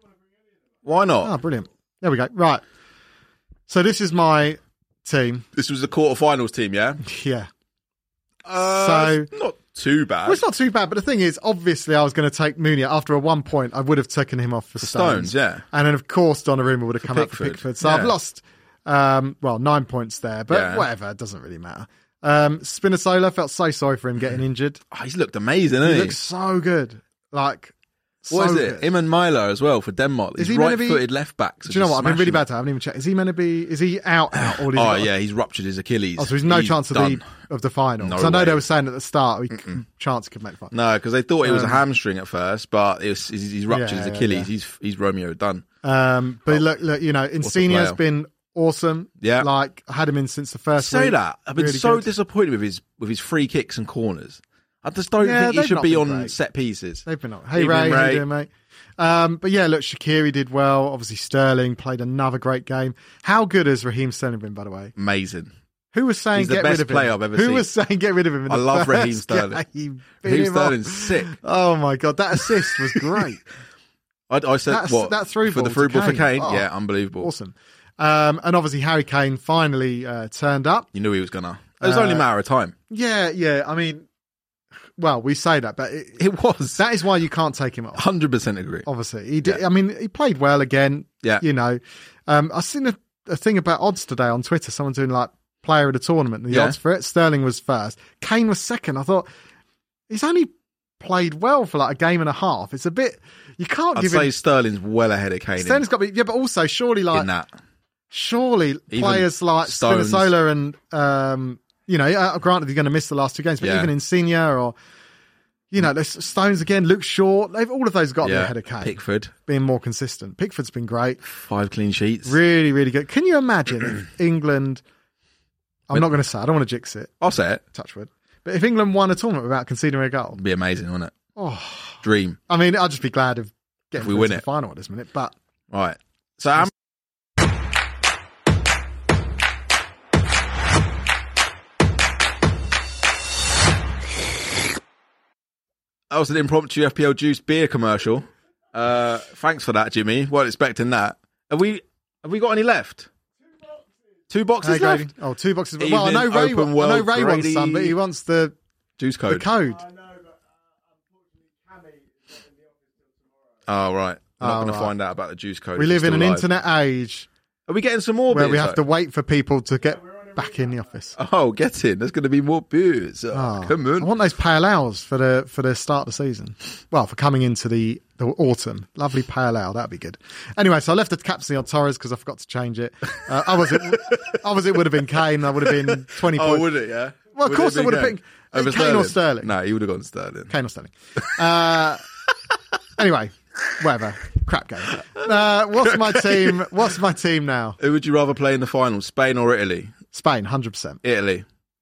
Why not? Ah, brilliant. There we go. Right. So this is my team. This was the quarterfinals team, yeah. Yeah. Uh, So- it's not too bad. Well, it's not too bad, but the thing is, obviously, I was going to take Mooney. After a one point, I would have taken him off for Stones. Stones, yeah. And then, of course, Donnarumma would have come up for Pickford, Pickford. So yeah. I've lost, um, well, nine points there, but Yeah. whatever. It doesn't really matter. Um, Spinozola felt so sorry for him getting injured. Oh, he's looked amazing, hasn't He he? looks so good. Like, What so is it? good. Him and Milo as well for Denmark. Is These he meant to be- right-footed left backs. Do you know what? I've been really bad. To, I haven't even checked. Is he meant to be? Is he out? Out? Or is he Oh got- yeah, he's ruptured his Achilles. Oh, so there's no He's chance of done. the of the final. No 'Cause I know way. they were saying at the start, he, chance he could make the final. No, because they thought it was a hamstring at first, but it was, he's, he's ruptured Yeah, his yeah, Achilles. yeah. He's he's Romeo done. Um, but look, look, you know, Insignia's Oh. player. been awesome. Yeah. like I had him in since the first. Say week. that I've been Really so good. disappointed with his with his free kicks and corners. I just don't Yeah, think they've he should not be been on great. set pieces. They've been on. Hey Evening, Ray, how you Ray. doing, mate? Um, but yeah, look, Shakiri did well. Obviously, Sterling played another great game. How good has Raheem Sterling been, by the way? Amazing. Who was saying He's the get best rid of him? player I've ever Who seen. was saying get rid of him? in I the love first Raheem Sterling. game? Beat Raheem him up. Sterling's sick. Oh my god, that assist was great. I, I said That's- what that through for ball the to through ball for Kane. Kane. Oh. Yeah, unbelievable. awesome. Um, and obviously, Harry Kane finally uh, turned up. You knew he was gonna. uh, It was only a matter of time. Yeah, yeah. I mean, well, we say that, but it, It was. that Oh, is why you can't take him off. Hundred percent agree. Obviously, he did. I mean, he played well again. Yeah. you know. Um, I've seen a, a thing about odds today on Twitter. Someone doing like player of the tournament and the Yeah. odds for it. Sterling was first. Kane was second. I thought he's only played well for like a game and a half. It's a bit. You can't I'd give say him. Sterling's well ahead of Kane in, Sterling's got to be yeah, but also surely like in that. surely Even players like Stones. Spinazzola and um, you know, uh, granted they're going to miss the last two games, but Yeah. even Insignia or you know, there's Stones again, Luke Shaw, they've all of those got their Yeah, head of Kane, Pickford, being more consistent. Pickford's been great, five clean sheets. really, really good. Can you imagine if England? I'm not going to say, I don't want to jinx it, I'll say it. touch wood. But if England won a tournament without conceding a goal, It'd be amazing, wouldn't it? oh, Dream. I mean, I'd just be glad of getting we through win to the it. final at this minute. But Right. So I'm That was an impromptu FPL juice beer commercial. Uh, thanks for that, Jimmy. weren't expecting that. Have we? Have we got any left? Two boxes Hey, left. Grady. oh, two boxes. well, I Evening, know Ray, open wa- I know world, Ray wants Grady. some, but he wants the Juice the code. code. oh right. I'm Oh, not going right. to find out about the juice code. We if live in it's an still live. internet age Are we getting some more? where beers, we have to though? wait for people to get back in the office. Oh, get in. There's going to be more beers. Oh, Ah, come I on. want those pale ales for the for the start of the season. Well, for coming into the, the autumn, lovely pale ale that'd be good. Anyway, so I left the captaincy on Torres because I forgot to change it. Uh, I was it, I was it would have been Kane. That would have been twenty Oh, points. would it? Yeah. Well, of course it it would've Kane? been- Over Kane or Sterling? No, he would have gone Sterling. Kane or Sterling. Uh, anyway, whatever. Crap game. Uh, what's my team? What's my team now? Who would you rather play in the final, Spain or Italy? Spain, hundred percent, Italy.